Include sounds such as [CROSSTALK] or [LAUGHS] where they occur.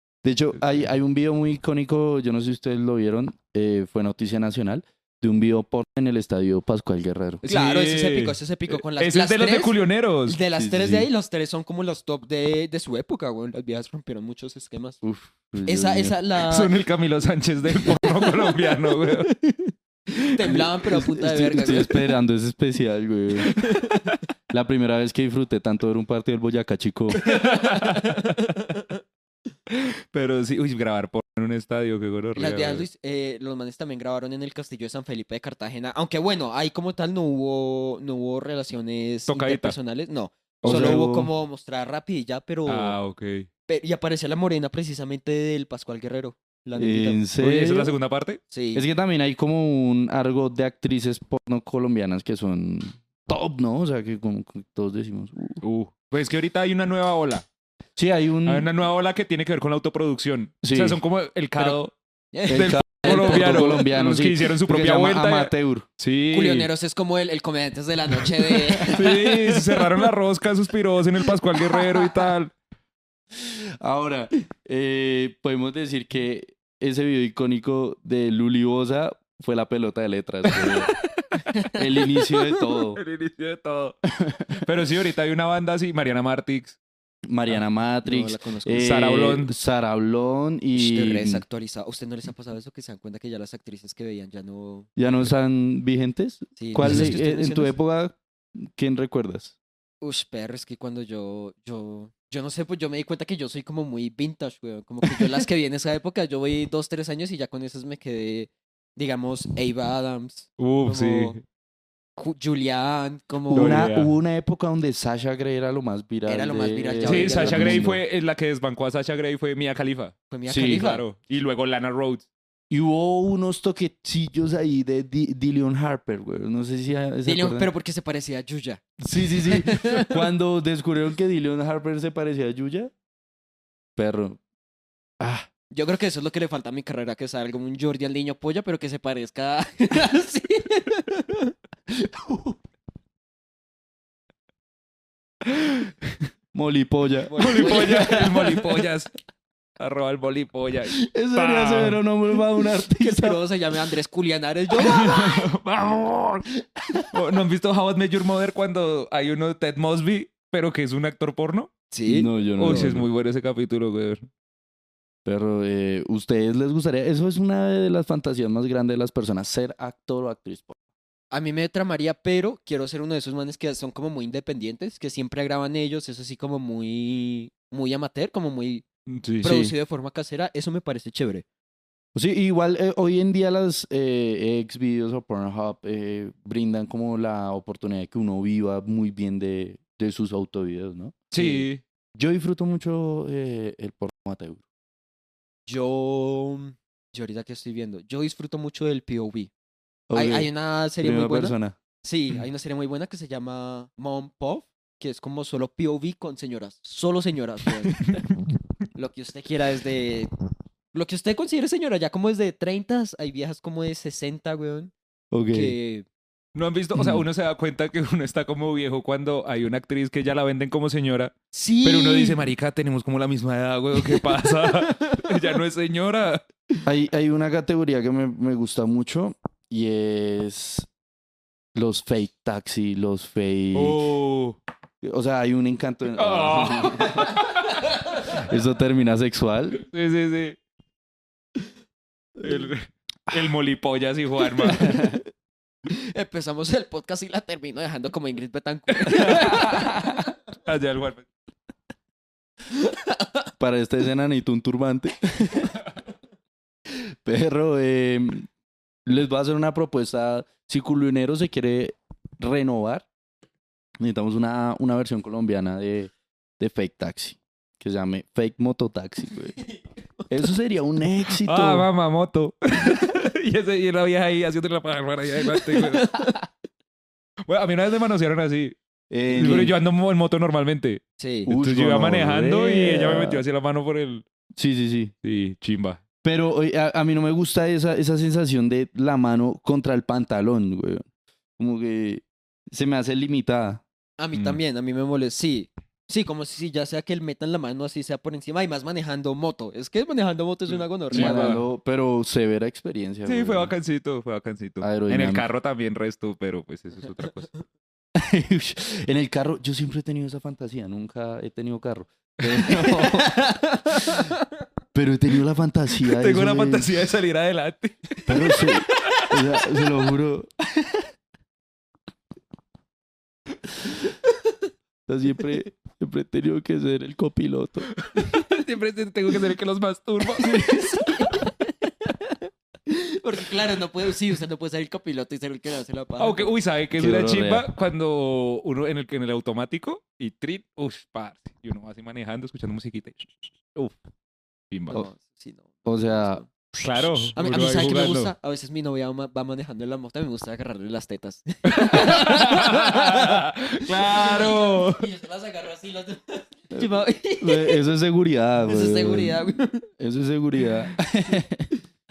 De hecho, hay, hay un video muy icónico, yo no sé si ustedes lo vieron, eh, fue noticia nacional, de un video porno en el estadio Pascual Guerrero. Claro, ese es Sí. épico, ese es épico. Con las, Ese las es de los de tres- culioneros. De las Sí, sí, tres de sí. ahí, los tres son como los top de, de su época, güey. Las viejas rompieron muchos esquemas. Uf. Dios Esa, mío. esa, la [LAUGHS] Son el Camilo Sánchez del porno [LAUGHS] colombiano, güey. temblaban, pero a punta de [LAUGHS] Estoy, verga, estoy güey. [LAUGHS] esperando ese especial, güey. La primera vez que disfruté tanto ver un partido del [LAUGHS] Boyacá, chico. [LAUGHS] Pero sí, uy, grabar por en un estadio, qué gonorrea, Las de güey. Luis, eh, los manes también grabaron en el castillo de San Felipe de Cartagena. Aunque bueno, ahí como tal no hubo, no hubo relaciones Tocadita. interpersonales. No. O Solo sea, hubo como mostrar rapidilla, pero. Ah, ok. pe- y aparecía la morena precisamente del Pascual Guerrero. La nenita. En Oye, ¿esa es la serio. segunda parte? Sí. [LAUGHS] Es Eh, que también hay como un argot de actrices porno colombianas que son top, ¿no? O sea, que como que todos decimos. "Uh". Uh. Pues es que ahorita hay una nueva ola. Sí, hay un. Hay una nueva ola que tiene que ver con la autoproducción. Mm. Sí. O sea, son como el cado el del ca- el porno colombiano. colombiano, los sí, que hicieron su que se propia llama vuelta. Amateur. Sí. Culioneros es como el, el comediantes de la noche de. Sí, se cerraron la rosca, suspiros en el Pascual Guerrero y tal. Ahora, eh, podemos decir que ese video icónico de Luli Bosa fue la pelota de letras. güey. [LAUGHS] el inicio de todo. El inicio de todo. Pero sí, ahorita hay una banda así, Mariana Martix. Mariana No Matrix. la conozco. eh, Sara Blon. Sara Blon Ush, estoy re y. desactualizado. ¿Usted no les ha pasado eso que se dan cuenta que ya las actrices que veían ya no. ¿Ya no están vigentes? Sí, ¿Cuál ¿no es eh, que usted en tu menciona eso? época, quién recuerdas? Ush, perro, es que cuando yo, yo, yo no sé, pues yo me di cuenta que yo soy como muy vintage, weón. Como que yo las que vi en esa época, yo voy dos, tres años y ya con esas me quedé, digamos, Ava Adams, Uf, Como- sí. Ju- Julianne, como... Lo Una- idea. hubo una época donde Sasha Grey era lo más viral. Era lo más viral, ya Sí, ahorita Sasha lo Grey mismo. fue eh, la que desbancó a Sasha Grey fue Mia Khalifa. Fue Mia Sí, Khalifa. Claro. Y luego Lana [LAUGHS] Rhodes. Y hubo unos toquecillos ahí de Di- Dillion Harper, güey. No sé si se Dile, acuerdan. pero porque se parecía a Yuya. Sí, sí, sí. Cuando descubrieron que Dillion Harper se parecía a Yuya. Perro. Ah, Yo creo que eso es lo que le falta a mi carrera, que salga un Jordi al niño polla, pero que se parezca [LAUGHS] [LAUGHS] así. molipolla. [LAUGHS] Molipolla, el Molipollas. Arroba el Molipolla. Ese sería Pam. severo nombre para [LAUGHS] un Que artista. pero se llame Andrés [LAUGHS] Culianares. Yo, ¡Vamos! ¿No han visto How I Met Your Mother cuando hay uno de Ted Mosby, pero que es un actor porno? sí. No, yo no. Uy, lo sí, es veo. muy bueno ese capítulo, güey. Pero eh, ustedes les gustaría, eso es una de las fantasías más grandes de las personas, ser actor o actriz. A mí me tramaría, pero quiero ser uno de esos manes que son como muy independientes, que siempre graban ellos, eso así como muy, muy amateur, como muy Sí, producido de forma casera, eso me parece chévere. Sí, igual eh, hoy en día las eh, ex videos o Pornhub eh, brindan como la oportunidad de que uno viva muy bien de, de sus autovideos, ¿no? Sí. Yo disfruto mucho eh, el porno amateur. Yo, yo ahorita que estoy viendo, yo disfruto mucho del POV. Hay, Ok, hay una serie muy primera buena. persona. Sí, hay una serie muy buena que se llama Mom Pop, que es como solo POV con señoras, solo señoras. weón. Lo que usted quiera desde... Lo que usted considere señora, ya como desde 30, hay viejas como de 60, weón, Ok. que... ¿No han visto? O sea, uno se da cuenta que uno está como viejo cuando hay una actriz que ya la venden como señora, Sí. pero uno dice, marica, tenemos como la misma edad, güey, ¿qué [LAUGHS] pasa? ya no es señora. Hay, hay una categoría que me, me gusta mucho y es los fake taxi, los fake... Oh. O sea, hay un encanto. en- Oh. [LAUGHS] Eso termina sexual. Sí, sí, sí. El, el molipollas y Juanma. Empezamos el podcast y la termino dejando como Ingrid Betancourt. [LAUGHS] Allá Ah, el Juanma. Para esta escena necesito un turbante. [LAUGHS] Pero eh, les voy a hacer una propuesta. Si Culionero se quiere renovar, necesitamos una, una versión colombiana de, de Fake Taxi. Que se llame Fake Mototaxi, güey. Eso sería un éxito. Ah, mamá, moto. [LAUGHS] y, ese, y la vieja ahí haciendo la paja para allá adelante. güey. Bueno, a mí una vez me manosearon así. Eh, Pero yo ando mo- en moto normalmente. Sí. Uy, Entonces yo iba manejando y ella me gonorrea. metió así la mano por el. Sí, sí, sí. Sí, chimba. Pero oye, a, a mí no me gusta esa, esa sensación de la mano contra el pantalón, güey. Como que se me hace limitada. A mí Mm. también, a mí me molesta. Sí. Sí, como si ya sea que el metan la mano así sea por encima y más manejando moto. Es que manejando moto es una Sí, gonorrea. va. Manejando, pero severa experiencia. Sí, güey. fue bacancito, fue bacancito. En el Aerodinámica. carro también resto, pero pues eso es otra cosa. [LAUGHS] en el carro, yo siempre he tenido esa fantasía, nunca he tenido carro. [LAUGHS] Pero, pero he tenido la fantasía. de eso Tengo una de- fantasía de salir adelante. [LAUGHS] Pero se, o sea, se lo juro. sea, siempre, siempre he tenido que ser el copiloto. Siempre tengo que ser el que los masturba. Porque claro, no puede, sí, usted no puede ser el copiloto y ser el que le hace la paja. Aunque, Ah, uy, ¿sabe que es Qué una dolor chimba? real. Cuando uno en el, en el automático y trit, uff, parce. Y uno va así manejando, escuchando musiquita. y Uff, chimba. No, sí, no. O sea, Claro. A mí, a uno mí ahí ¿sabe qué me jugando. [LAUGHS] gusta? A veces mi novia ma- va manejando en la moto y me gusta agarrarle las [LAUGHS] tetas. claro. Y yo se las agarro así. Las... [LAUGHS] Ah, Y va- [LAUGHS] Eso eso es seguridad, güey. es seguridad, güey. Eso es [LAUGHS] seguridad.